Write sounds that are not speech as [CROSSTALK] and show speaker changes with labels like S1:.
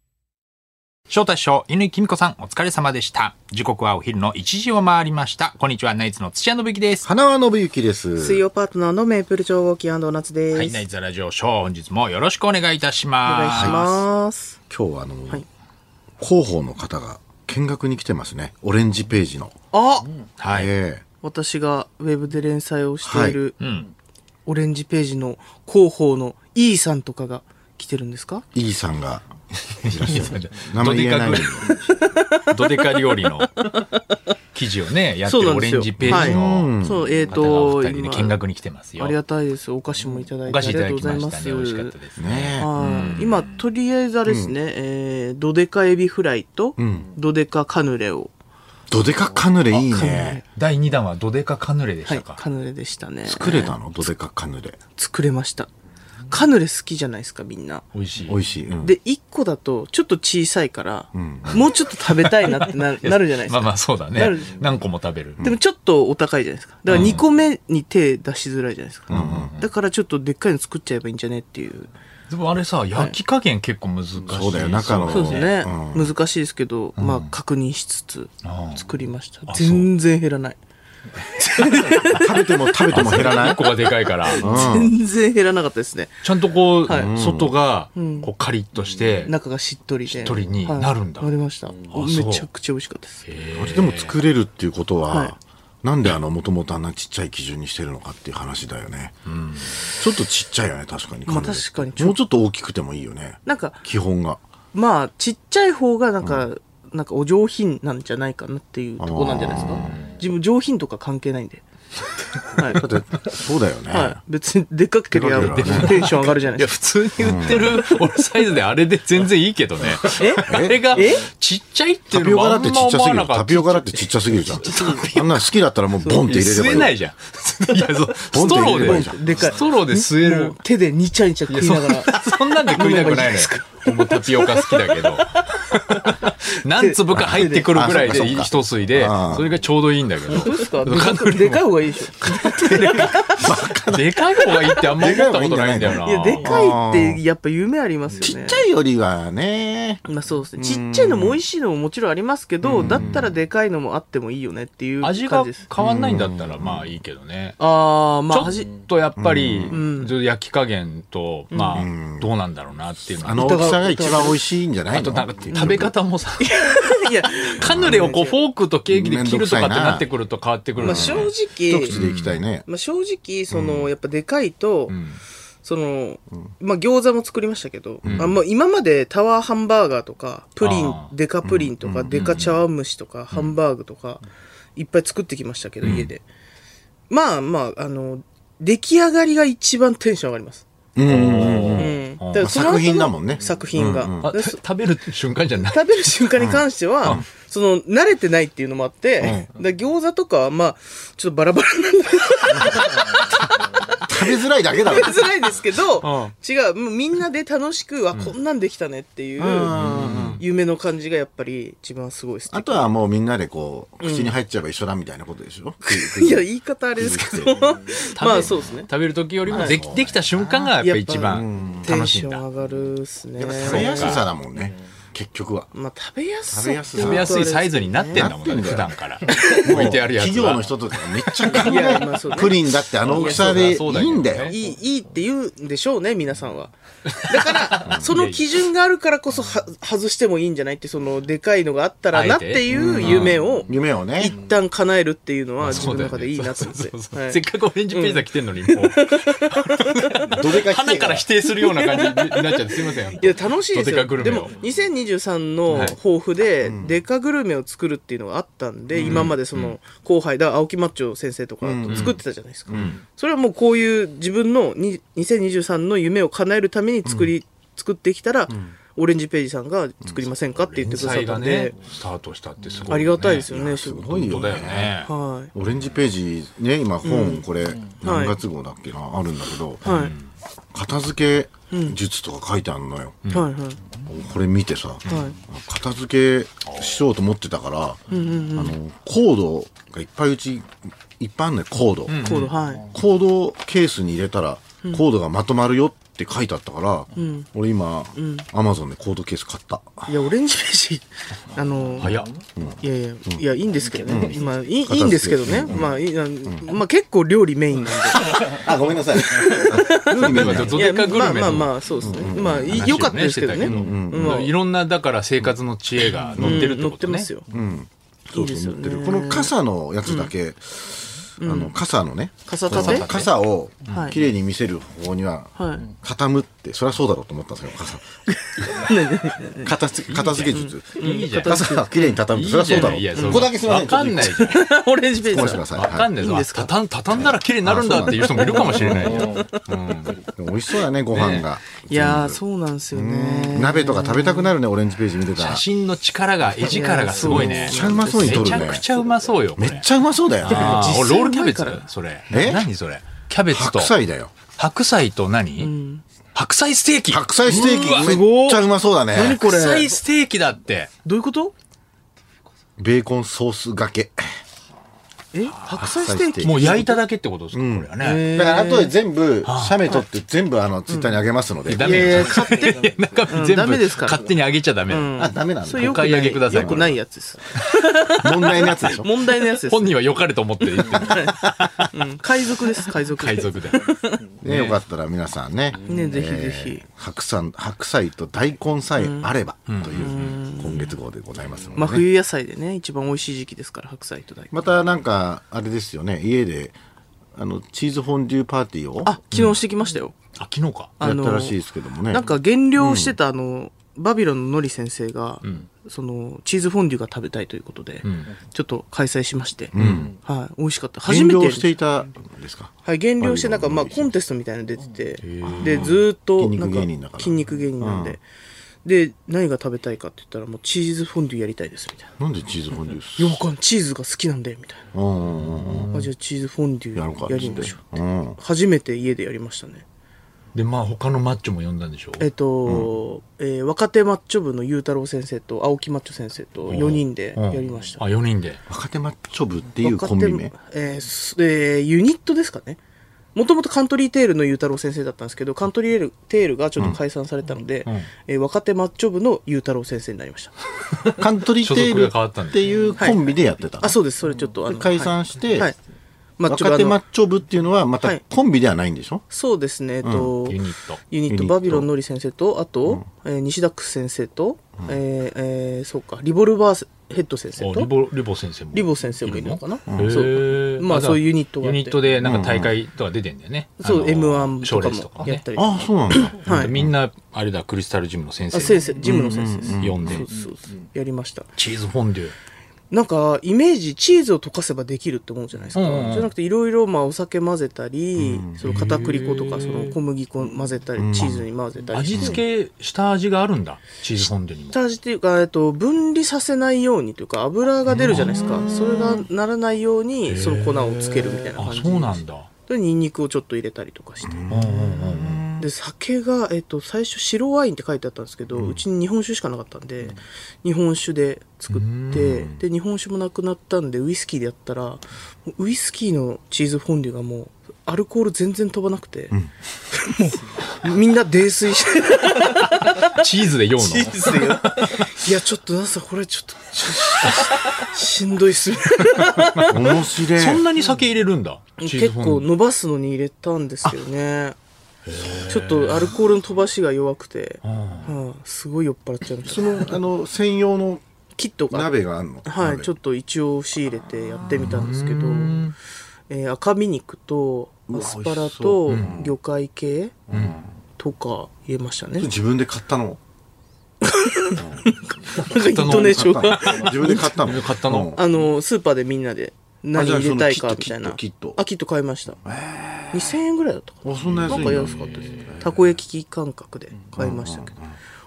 S1: 翔太師匠、犬井君子さん、お疲れ様でした。時刻はお昼の1時を回りました。こんにちは、ナイツの土屋信之です。
S2: 花輪信之です。
S3: 水曜パートナーのメープル超合金ドーナツです。
S1: はい、ナイツラジオショー、本日もよろしくお願いいたし
S3: お願い
S1: ます。
S3: します。
S2: 今日はあの、
S3: はい
S2: 広報の方が見学に来てますね。オレンジページの。
S3: あ、
S1: はい。
S2: え
S3: 私がウェブで連載をしている、
S1: ん。
S3: オレンジページの広報の E さんとかが来てるんですか
S2: えイーさんがいらっしゃる名前言えないんで。
S1: ドデカ料理の記事をね、やってるオレンジページ
S3: は
S1: の
S3: い、そう、えっ、
S1: 方がお
S3: と、
S1: 二人で見学に来てますよ。
S3: ありがたいです。お菓子もいただい
S1: お
S3: て、あ
S1: 菓子
S3: り
S1: いただ
S3: がとうご
S1: き
S3: ざ
S1: ま
S3: い
S1: し
S3: ま
S1: た
S3: す。
S1: ね。美味しかったですね。
S2: ねえ
S3: はい今、とりあえずあれですね、えー、ドデカエビフライと、ドデカカヌレを、
S2: ドデカカヌレいいね。
S1: 第2弾はドデカカヌレでし
S3: はい、
S1: たか。
S3: カヌレでしたね。
S2: 作れたのドデカカヌレ。
S3: 作れました。カヌレ好きじゃないですか、みんな。
S1: 美味しい。
S2: 美味しい。うん
S3: で、1個だとちょっと小さいから、もうちょっと食べたい
S1: [LAUGHS]
S3: なってななるじゃないですか。
S1: まあまあそうだ
S3: な
S1: ね
S3: るでしょ。
S1: 何個も食べる。
S3: でもちょっとお高いじゃないですか。だから2個目に手出しづらいじゃないですか。だからちょっとでっかいの作っちゃえばいいんじゃねっていう。
S1: でもあれさ、焼き加減結構難しい。
S2: そうだよ中の
S3: そうですね。
S2: う
S3: 難しいですけど、まあ確認しつつ
S1: うん
S3: 作りました
S1: あ。そう
S3: 全然減らない。
S2: 食べても食べても減らな
S1: 1
S2: [LAUGHS] い。
S1: 個がでかいから。
S3: 全然減らなかったですね。
S1: ちゃんとこう、
S3: はい
S1: 外が、こうカリッとして、
S3: 中がしっとりで。し
S1: っとりになるんだ
S3: なりました。
S1: そう
S3: めちゃくちゃ美味しかったです。
S2: あれでも作れるっていうこと
S3: は、
S2: はいなんであの、もともとあんなちっちゃい基準にしてるのかっていう話だよね。ちょっとちっちゃいよね、確かに。
S3: まあ確かに
S2: もうちょっと大きくてもいいよね。
S3: なんか、
S2: 基本が。
S3: まあちっちゃい方がなんか、なんかお上品なんじゃないかなっていうとこなんじゃないですか自分上品とか関係ないん
S1: [LAUGHS]
S3: ではい、
S2: だって、そうだよね。
S3: はい、別にでっかくけりゃ
S2: でかけりゃ
S3: テンション上がるじゃな
S1: い
S3: いで
S1: や、
S3: すか
S1: 普通に売ってる、俺サイズであれで全然いいけどね。あれが
S3: え、
S1: ちっちゃいってい
S2: タ
S1: う
S2: ピ
S1: の
S2: オ
S1: も
S2: カ
S1: あ
S2: だ
S1: ん
S2: って
S1: ま
S2: ちっち
S1: 思
S2: ゃす
S1: わ
S2: ぎ
S1: な
S2: る。
S1: かった。
S2: タピオカだってちっちゃすぎるじゃん。あんなの好きだったらもうボンって入れれば
S1: 吸
S2: い
S1: え
S2: い。
S1: ないじゃん。いや、そう、スト
S2: ボンって
S1: ロ
S2: 入れればいいじゃ
S1: ー
S2: ん
S1: で、
S3: でかい
S1: ストローで吸え
S3: も
S1: る
S3: う。手でにちゃにちゃ食いながら
S1: [LAUGHS] そんなんで食いたくないのよ。俺もタピオカ好きだけど。何粒か入ってくるぐらいで
S2: あそっかそっか
S1: 一吸いで
S2: あ、ー
S1: それがちょうどいいんだけど。
S3: どうですかで
S1: カ
S3: か
S1: ヌレも
S3: でかい方がいいでし
S1: でかい方がいいってあんま思ったことないんだよ
S3: ょ
S1: な。
S3: いやでかいってやっぱ夢ありますよね
S2: ちっちゃいよりはね。
S3: まあそうですねちっちゃいのも美味しいのももちろんありますけどだったらでかいのもあってもいいよねっていう感じ
S1: 味が
S3: です
S1: 変わんないんだったらまあいいけどね。
S3: ああま
S1: ち
S3: あ
S1: ょ
S3: 味
S1: っとやっぱり、
S3: ん
S1: ちょっと焼き加減と、まあ、どうなんだろうなっていうのは
S2: あの大きさが一番美味しいんじゃない
S1: あ
S2: の
S1: となんか食べ方もさ、
S3: いや
S1: カヌレをこうフォークとケーキで切るとかってなってくると変わってくる
S3: ま
S1: のね
S3: あ正直
S2: 一口でいきたいね。
S3: まあ、正直その、やっぱでかいと、
S1: ん
S3: その、まあ、餃子も作りましたけど、あもう今までタワーハンバーガーとかプリン
S1: あー
S3: でかプリンとか、でか茶碗蒸しとか、ハンバーグとかいっぱい作ってきましたけど、家でまあまああの出来上がりが一番テンション上がります、
S2: うんうんうん。
S1: お
S3: う
S1: ー
S3: ん
S1: おー
S3: だからその後
S2: 作
S3: の
S2: 品だもんね
S3: 作品が、
S1: あた
S3: でそ
S1: 食べる瞬間じゃ
S3: [LAUGHS]
S1: ない。
S3: 食べる瞬間に関しては、その、慣れてないっていうのもあって、だから餃子とかは、まあ、ちょっとバラバラなんで
S2: 食べづらいだけだろ。
S3: 食べづらいですけど、
S1: ん
S3: 違う、もうみんなで楽しく、あ、こんなんできたねっていう、夢の感じがやっぱり一番すごいです。
S2: あとはもうみんなでこう、口に入っちゃえば一緒だみたいなことでしょ。
S3: いや、言い方あれですけど、 [LAUGHS] まあそうですね。
S1: 食べる時よりもできできた瞬間がやっぱ一番
S3: テ
S1: 楽
S3: ン
S1: しい
S3: シ
S1: ん
S3: ョン
S1: だ。
S3: 上がるっすね。
S2: 食べやすさだもんね。結局は。
S3: まあ食べやすさ。
S2: 食べやすさ
S1: 食べやすいサイ
S3: ズ。
S1: ズになってんだもん
S2: なって
S1: ね、
S2: んだよ
S1: 普段から。置いてあるやつは。
S2: 企業の人とかめっちゃ考
S3: いやまあそう
S2: え
S3: ね
S2: プリンだってあの大きさでい
S1: そうだそうだ
S2: いんだよ。
S3: いい、いいって言うんでしょうね、皆さんは。だから、その基準があるからこそは、外してもいいんじゃないって、その、でかいのがあったらなっていう夢を、
S2: 夢をね
S3: 一。旦叶えるっていうのは自
S1: そ
S3: 分
S1: う
S3: の
S1: だよ
S3: 中で
S1: ね
S3: いいなと思って
S1: そうそう。そう
S3: はい
S1: せっかくオレンジページが来てんのに、もう。
S2: どれか来て
S1: 鼻から否定するような感じになっちゃってすいません。
S3: いや、楽しいで
S1: どで
S3: す
S1: か
S3: よ。
S1: グル
S3: で
S1: メを
S3: も、2023の抱負で、デカグルメを作るっていうのがあったんで、今までその、後輩だ、青木マッチョ先生とかと作ってたじゃないですか。それはもうこういう自分のに2023の夢を叶えるために作り、作ってきたら、オレンジページさんが作りませんかって言ってくださっ
S1: 才
S3: た
S1: が
S3: ん
S1: ね
S3: で、、
S1: スタートしたってすごい、
S3: ありがたいですよ
S1: ね。
S3: ね、す
S2: す
S3: ご
S2: ご
S3: い。
S2: い
S1: 本
S2: よ
S1: 当だよ
S2: ね。
S1: ね。
S3: はい。
S2: オレンジページね、今本これ何月号だっけな、あるんだけど、
S3: はい。
S2: 片付け術とか書いてあるのよ。
S3: はい。はい。
S2: これ見てさ、片付けしようと思ってたから、あの、コードがいっぱいうち、いっぱいあるのよ、コード。
S3: コード、はい。
S2: コードをケースに入れたら、コードがまとまるよって書いてあったから、俺今、アマゾンでコードケース買った。
S3: いやオレンジページあの
S1: 早っ。
S3: いやいや、いや、いいんですけどね。今、いい
S2: け
S3: いいんですけどね。まあ、いいあまあ、結構料理メ
S1: [LAUGHS]
S3: インなんで。
S2: あ、ごめんなさい。
S1: 今ド
S3: いや
S1: デカグルメ
S3: まあ
S1: の
S3: まあまあ、そうですね。まあ、い良かったですけどね。
S1: 話を
S3: う
S1: してたけ
S3: ん
S1: どいろんなだから生活の知恵が載ってるって
S3: 乗
S1: こ
S3: って
S1: と
S3: ま
S1: ね。
S3: すよ。
S2: そうそう乗ってる。この傘のやつだけ、あの、傘のね、
S3: 傘立て
S2: 傘を
S3: はい
S2: 綺麗に見せる方法には、
S3: はい
S2: 畳むって、そりゃそうだろうと思ったんですよ、傘。
S3: [LAUGHS]
S2: 片付け、片付け術。
S1: いいじゃん。
S2: 傘を綺麗に畳むって、そりゃそうだろ
S1: いいじゃんいや
S2: う。
S1: その
S2: ここだけすみませ
S1: わ
S2: ん。
S1: かんない
S2: ち
S1: じ
S2: ょっ
S1: ゃん。
S3: オレンジページ
S2: ごめん
S3: さ
S2: なさい。
S1: わかん
S2: は
S1: ないぞ。あたたん畳んだら綺麗になるんだっていう人もいるかもしれないよ。
S2: いでも美味しそうだね、ご飯が。
S3: いやー、そうなんですよね。
S2: 鍋とか食べたくなるね、オレンジページ見てたら。
S1: 写
S2: めっ
S1: 真の力が、絵力がすごいね。
S2: ちゃうまそうに撮
S1: め
S2: る
S1: ちゃ
S2: ね。
S1: くちゃうまそうよ。め
S2: めっちゃうまそうだよな。
S1: あー
S3: 実際
S1: ロールキャベツ
S3: うまいから
S1: それ。
S2: え
S1: 何それキャベツと。
S2: 白菜だよ。
S1: 白菜と何白菜ステーキ
S2: 白菜ステー
S1: うわ
S2: キめっちゃうまそうだね。
S1: 白菜ステーキだって。
S3: どういうこと
S2: ベーコンソースがけ。
S3: え白菜ステーキ
S1: もう焼いただけってことですかこれはね。
S2: だから後で全部、写メ撮って全部あの、ツイッターにあげますので。
S1: ダ
S3: い
S1: メ
S3: やいや、
S1: よ
S3: 買って。
S1: いや [LAUGHS] 中身
S3: うんダ
S1: 全
S3: メ
S1: 部
S3: ですから
S1: 勝手にあげちゃダメ。
S3: ん
S2: あ、ダメなん
S3: そ
S2: だ
S3: れ。よく
S1: お
S3: な
S1: 買い上げくだ
S3: い。
S1: さい
S3: よくないやつです。
S2: 問題のやつでしょ。
S3: 問題のやつです。
S1: 本人は良かれと思って言ってる
S3: うん海賊です、海賊。
S1: 海賊で。
S2: ね、よかったら皆さんね。
S3: ねぜひぜひ
S2: えー白菜、白菜と大根さえあれば、という今月号でございますのでね。
S3: まあ、冬野菜でね、一番美味しい時期ですから、白菜と大根。
S2: またなんか、あれですよね、家で、あの、チーズフォンデュパーティーをや
S3: あ、昨日してきましたよ。
S1: あ、昨日か。
S3: あの
S2: ったらしいですけどもね。
S3: なんか減量してたあの、バビロンののり先生が、そのチーズフォンデュが食べたいということで、ちょっと開催しまして、はい、美味しかった初
S2: 減
S3: めて
S2: 量していたんですか
S3: はい、減量してなんか、まあ、コンテストみたいなの出ててでずーっと
S2: 筋
S3: な
S2: 肉
S3: んか
S2: 芸人だから
S3: 筋肉芸人なんで、で何が食べたいかって言ったらもうチーズフォンデュやりたいですみたいな。
S2: なんでチーズフォンデュす
S3: いやわかんないチーズが好きなんでみたい
S2: うんうんうんうん
S3: な、あじゃあチーズフォンデ
S2: やろうか
S3: ュ
S2: っ
S3: や
S2: つ
S3: り
S2: っ
S3: ま
S2: て
S3: しょう
S2: うん
S3: 初めて家でやりましたね
S1: で、まあ他のマッチョも呼んだんでしょ
S3: えっと、えー若手マッチョ部の裕太郎先生と青木マッチョ先生と4人でやりました
S1: うんあ、4人で。
S2: 若手マッチョ部っていうコンビ名
S3: 若手えーすえーユニットですかねもともとカントリーテールのゆうたろう先生だったんですけどカントリーテールがちょっと解散されたので、えー若手マッチョ部のゆうたろう先生になりました
S2: カントリーテ
S1: 所属が変わった
S2: ー
S1: んで
S2: ルっ
S1: す
S2: ていうコンビでやってたの
S3: あそうですそれちょっとあの
S2: 解散し
S3: は
S2: て
S3: い、はいマッチョ
S2: 若
S3: 部
S2: 手
S3: あの
S2: マッチョ部っていうのはま
S3: は
S2: た
S3: い
S2: コンビではないんでしょ
S3: そうですねえっと、
S1: ユニット。
S3: ユニ
S2: ユ
S3: ッ
S2: ニッ
S3: ト
S2: ト
S3: バビロンのり先生とあと、えー西ダックス先生と、えーえーそうかリボルバーヘッド先生
S1: お
S3: と
S1: リボ、リボ先生も。
S3: リボ先生もいるのかな
S1: へ
S3: そう
S1: ー
S3: まあそういうユニットがあ
S1: ユ
S3: って
S1: ニットでなんか大会とか出てんだよね。
S3: そう
S1: あの
S3: M1
S1: 賞
S3: と
S1: レ
S3: か
S1: ースとか
S3: も
S1: ね
S3: やったりとか
S2: ああそうなんだ
S3: はい
S1: みんな、あれだ、クリスタルジムの先生
S3: あ先生ジムの先生です、
S1: 呼んで
S3: そう、そうそうやりました
S1: チーズフォンデュ。
S3: なんかイメージチーズを溶かせばできるって思うじゃないですか、
S1: うんうん
S3: じゃなくていろいろまあお酒混ぜたり、その片栗粉とかその小麦粉混ぜたり、チーズに混ぜたり
S1: 味付け、下味があるんだ、チーズフォンデュにも。
S3: 下味っていうか、えっと、分離させないようにというか油が出るじゃないですかそれがならないようにその粉をつけるみたいな感
S1: あ、
S3: じ
S1: そうなんだ。
S3: でニンニクをちょっと入れたりとかして、
S1: うんうんうんうん。
S3: で酒が、えっと、最初白ワインって書いてあったんですけど、うちに日本酒しかなかったんで、日本酒で作ってで日本酒もなくなったんでウイスキーでやったらもうウイスキーのチーズフォンデュがもうアルコール全然飛ばなくて、もうみんな泥酔して
S1: チーズで酔うの。
S3: いやちょっとなさこれちょっとちょっとししんどいっすね
S2: 面白い
S1: そんなに酒入れるんだ。チーズ
S3: 結
S1: フォン
S3: 構
S1: デュ。
S3: 伸ばすのに入れたんですけどねちょっとアルコールの飛ばしが弱くて、はいすごい酔っ払っちゃいました
S2: その
S3: [LAUGHS]
S2: あの専用の
S3: キットが
S2: 鍋があるの
S3: はい、
S2: 鍋
S3: ちょっと一応仕入れてやってみたんですけど、えー赤身肉とアスパラと魚介系とか入れましたね。
S2: 自分で買ったの
S3: なんかイントネーションが。
S2: 自分で買ったの
S1: 自分で買ったの
S2: うん
S3: あの、スーパーでみんなで何入れたいか
S2: あ
S3: み
S2: じ
S3: た
S2: ゃあ
S3: い
S2: その
S3: な。
S2: キットキット
S3: あ、キット買いました。2000円ぐらいだったかな。
S2: あそんな安い
S3: なんん
S2: だ
S3: か安かったですね。たこ焼き器感覚で買いましたけど。